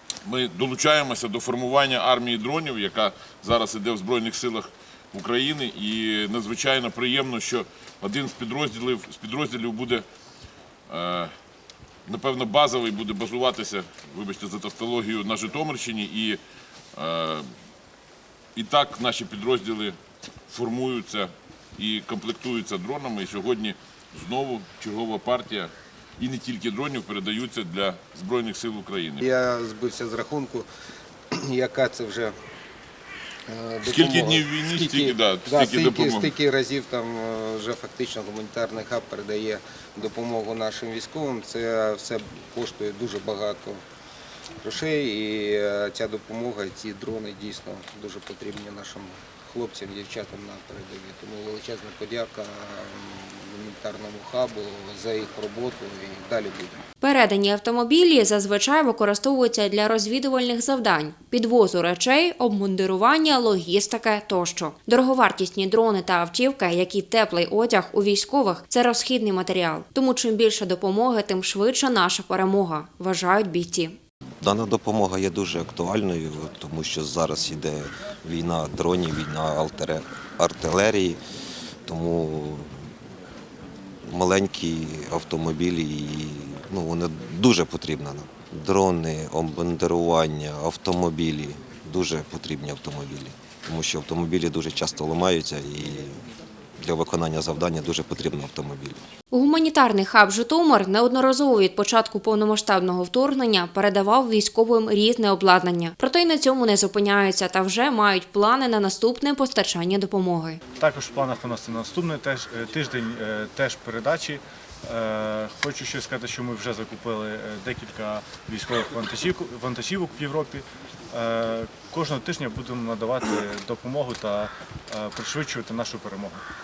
ми долучаємося до формування армії дронів, яка зараз іде в Збройних силах України. І надзвичайно приємно, що один з підрозділів, з підрозділів буде, е, напевно, базовий, буде базуватися, вибачте за тавтологію, на Житомирщині. І, е, і так наші підрозділи формуються і комплектуються дронами. І сьогодні знову чергова партія і не тільки дронів передаються для Збройних сил України. Я збився з рахунку, яка це вже Скільки днів війни, Скільки- стільки, да, да, стільки стільки, допомоги. стільки разів там е, вже фактично гуманітарний хаб передає допомогу нашим військовим. Це все коштує дуже багато грошей, і е, ця допомога, ці дрони дійсно дуже потрібні нашим хлопцям, дівчатам на передовій. Тому величезна подяка гуманітарному хабу за їх роботу і далі будемо. Передані автомобілі зазвичай використовуються для розвідувальних завдань, підвозу речей, обмундирування, логістики тощо. Дороговартісні дрони та автівки, як і теплий одяг у військових, це розхідний матеріал. Тому чим більше допомоги, тим швидше наша перемога, вважають бійці. Дана допомога є дуже актуальною, тому що зараз йде війна дронів, війна артилерії, тому маленькі автомобілі і, ну, вони дуже потрібні нам. Дрони, обмундирування, автомобілі дуже потрібні автомобілі, тому що автомобілі дуже часто ламаються і для виконання завдання дуже потрібні автомобілі. Гуманітарний хаб Житомир неодноразово від початку повномасштабного вторгнення передавав військовим різне обладнання. Проте й на цьому не зупиняються та вже мають плани на наступне постачання допомоги. Також в планах у нас на наступний теж, е, тиждень е, теж передачі. Е, Хочу ще сказати, що ми вже закупили декілька військових вантажівок, вантажівок в Європі. Кожного тижня будемо надавати допомогу та пришвидшувати нашу перемогу.